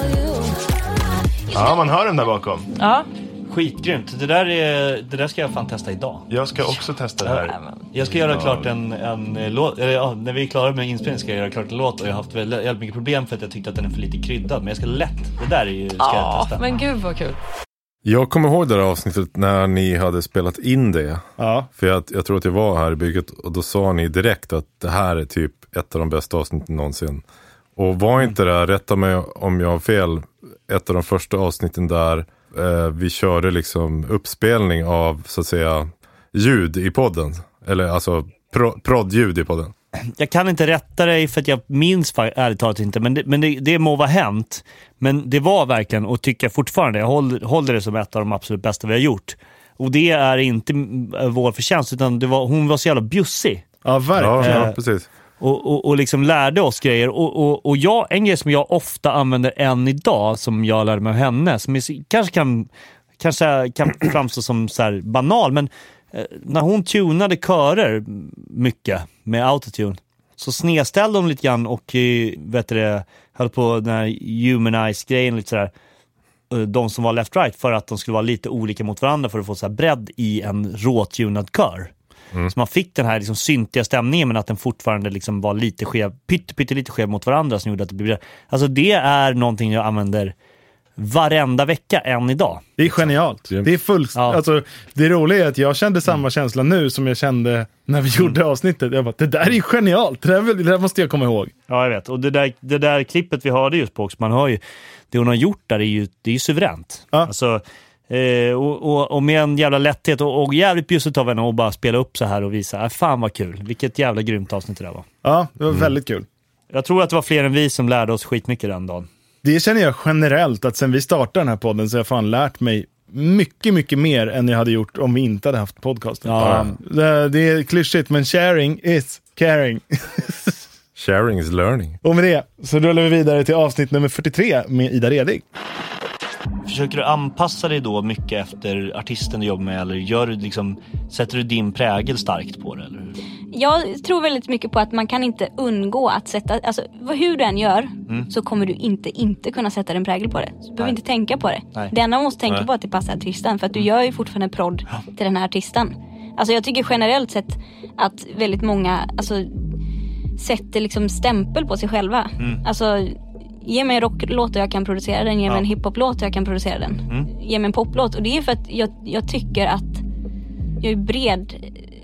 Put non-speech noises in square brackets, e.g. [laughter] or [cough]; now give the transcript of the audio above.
Ja, man hör den där bakom. ja. Skitgrymt. Det där, är, det där ska jag fan testa idag. Jag ska också testa det här. Jag ska göra klart en, en eh, låt, eller ja, när vi är klara med inspelningen ska jag göra klart en låt och jag har haft väldigt, jävligt mycket problem för att jag tyckte att den är för lite kryddad. Men jag ska lätt, det där är ju, ska jag Ja, testa. men gud vad kul. Jag kommer ihåg det där avsnittet när ni hade spelat in det. Ja. För jag, jag tror att jag var här i bygget och då sa ni direkt att det här är typ ett av de bästa avsnitten någonsin. Och var Mm. inte det, här, rätta mig om jag har fel, ett av de första avsnitten där eh, vi körde liksom uppspelning av så att säga ljud i podden. Eller alltså pro, proddljud i podden. Jag kan inte rätta dig för att jag minns fa- ärligt talat inte, men det, men det, det må vara hänt. Men det var verkligen, och tycker jag fortfarande, jag håller, håller det som ett av de absolut bästa vi har gjort. Och det är inte mm, vår förtjänst, utan det var, hon var så jävla bjussig. Ja, verkligen. Ja, Eh. ja precis. och, och, och liksom lärde oss grejer. Och, och, och jag, en grej som jag ofta använder än idag, som jag lärde mig av henne, som är, så- kanske kan, kanske kan [clears throat] framstå som så här banal, men eh, när hon tunade körer mycket med autotune, så snedställde hon lite grann och eh, vet du, det, höll på den här humanize-grejen och lite sådär eh, de som var left-right för att de skulle vara lite olika mot varandra för att få så här bredd i en råtunad kör. Så man fick den här liksom syntiga stämningen men att den fortfarande liksom var lite skev, pytte, pytte lite skev mot varandra som gjorde att det blev Alltså det är någonting jag använder varenda vecka än idag. Det är genialt. Det är Mm. fullt... Ja. Alltså, det roliga är att jag kände samma känsla nu som jag kände när vi gjorde avsnittet. Jag bara, det där är ju genialt. Det där, vill- det där måste jag komma ihåg. Ja, jag vet. Och det där, det där klippet vi hörde just på också, man hör ju, det hon har gjort där är ju, det är ju suveränt. Ja. Alltså, eh, och, och, och med en jävla lätthet och, och jävligt bjussigt av henne att bara spela upp så här och visa, ah, fan vad kul, vilket jävla grymt avsnitt det där var. Ja, det var väldigt kul. Jag tror att det var fler än vi som lärde oss skitmycket den dagen. Det känner jag generellt att sen vi startade den här podden så har jag fan lärt mig mycket, mycket mer än jag hade gjort om vi inte hade haft podcasten. Ja. Det, det är klyschigt, men sharing is caring. [laughs] Sharing is learning. Och med det så rullar vi vidare till avsnitt nummer 43 med Ida Redig. Försöker du anpassa dig då mycket efter artisten du jobbar med eller gör du liksom, sätter du din prägel starkt på det? Eller? hur? Jag tror väldigt mycket på att man kan inte undgå att sätta, alltså vad- hur du än gör Mm. så kommer du inte inte kunna sätta din prägel på det. Så du behöver inte tänka på det. Nej. Mm. Det enda man måste tänka på är att det passar artisten för att du gör ju fortfarande prodd till den här artisten. Alltså jag tycker generellt sett att väldigt många alltså, sätter liksom stämpel på sig själva. Mm. Alltså ge mig en rocklåt och jag kan producera den, ge mig en hiphop-låt och jag kan producera den. Ge mig en poplåt och det är för att jag, jag tycker att jag är bred eh,